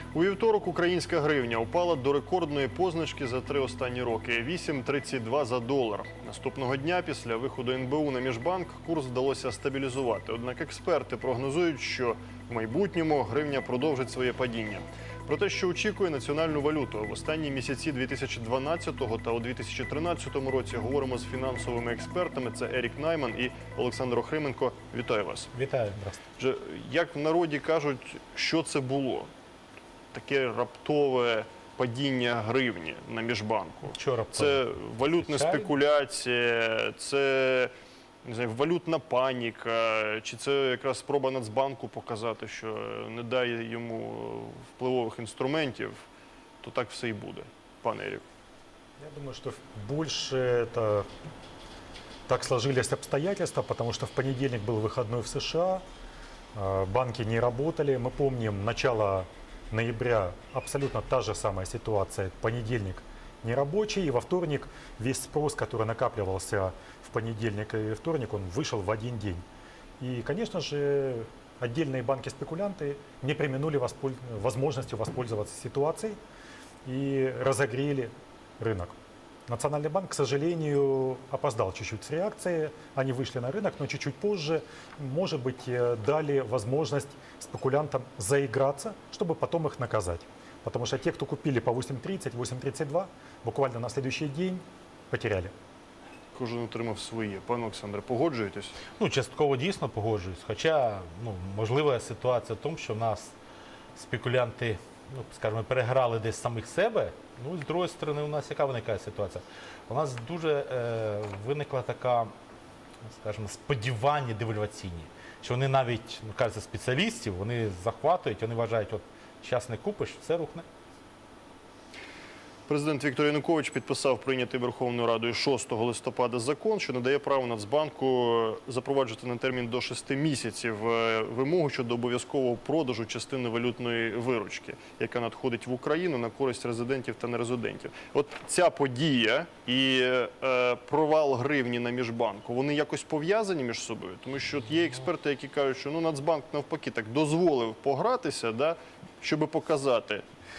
У вівторок українська гривня упала до рекордної позначки за три останні роки 8,32 за долар. Наступного дня, після виходу НБУ на міжбанк, курс вдалося стабілізувати. Однак експерти прогнозують, що в майбутньому гривня продовжить своє падіння. Про те, що очікує національну валюту в останні місяці 2012 та у 2013 році, говоримо з фінансовими експертами. Це Ерік Найман і Олександр Охрименко. Вітаю вас. Вітаю. Вже як в народі кажуть, що це було? Таке раптове падіння гривні на міжбанку. Раптово? Це валютна Звичайно. спекуляція, це не знаю, валютна паніка, чи це якраз спроба Нацбанку показати, що не дає йому впливових інструментів, то так все і буде, пане Ерік. Я думаю, что больше это так сложились обстоятельства, потому что в понедельник был выходной в США, э, банки не работали. Мы помним начало ноября, абсолютно та же самая ситуация. Понедельник – нерабочий, и во вторник весь спрос, который накапливался в понедельник и вторник, он вышел в один день. И, конечно же, отдельные банки-спекулянты не применули восполь- возможностью воспользоваться ситуацией и разогрели рынок. Национальный банк, к сожалению, опоздал чуть-чуть с реакцией. Они вышли на рынок, но чуть-чуть позже, может быть, э, дали возможность спекулянтам заиграться, чтобы потом их наказать. Потому что те, кто купили по 8.30, 8.32, буквально на следующий день потеряли. Кожен отримав своє. Пане Олександре, погоджуєтесь? Ну, частково дійсно погоджуюсь. Хоча, ну, можлива ситуація в тому, що в нас спекулянти, ну, скажімо, переграли десь самих себе. Ну, з другої сторони, у нас яка виникає ситуація? У нас дуже е, виникла така, скажімо, сподівання девальваційні, що вони навіть, ну, кажеться, спеціалістів, вони захватують, вони вважають, от зараз не купиш, все рухне. Президент Віктор Янукович підписав прийнятий Верховною Радою 6 листопада закон, що надає право Нацбанку запроваджувати на термін до 6 місяців е, вимогу щодо обов'язкового продажу частини валютної виручки, яка надходить в Україну на користь резидентів та нерезидентів. От ця подія і е, провал гривні на міжбанку, вони якось пов'язані між собою, тому що є експерти, які кажуть, що ну Нацбанк навпаки так дозволив погратися, да, щоб показати,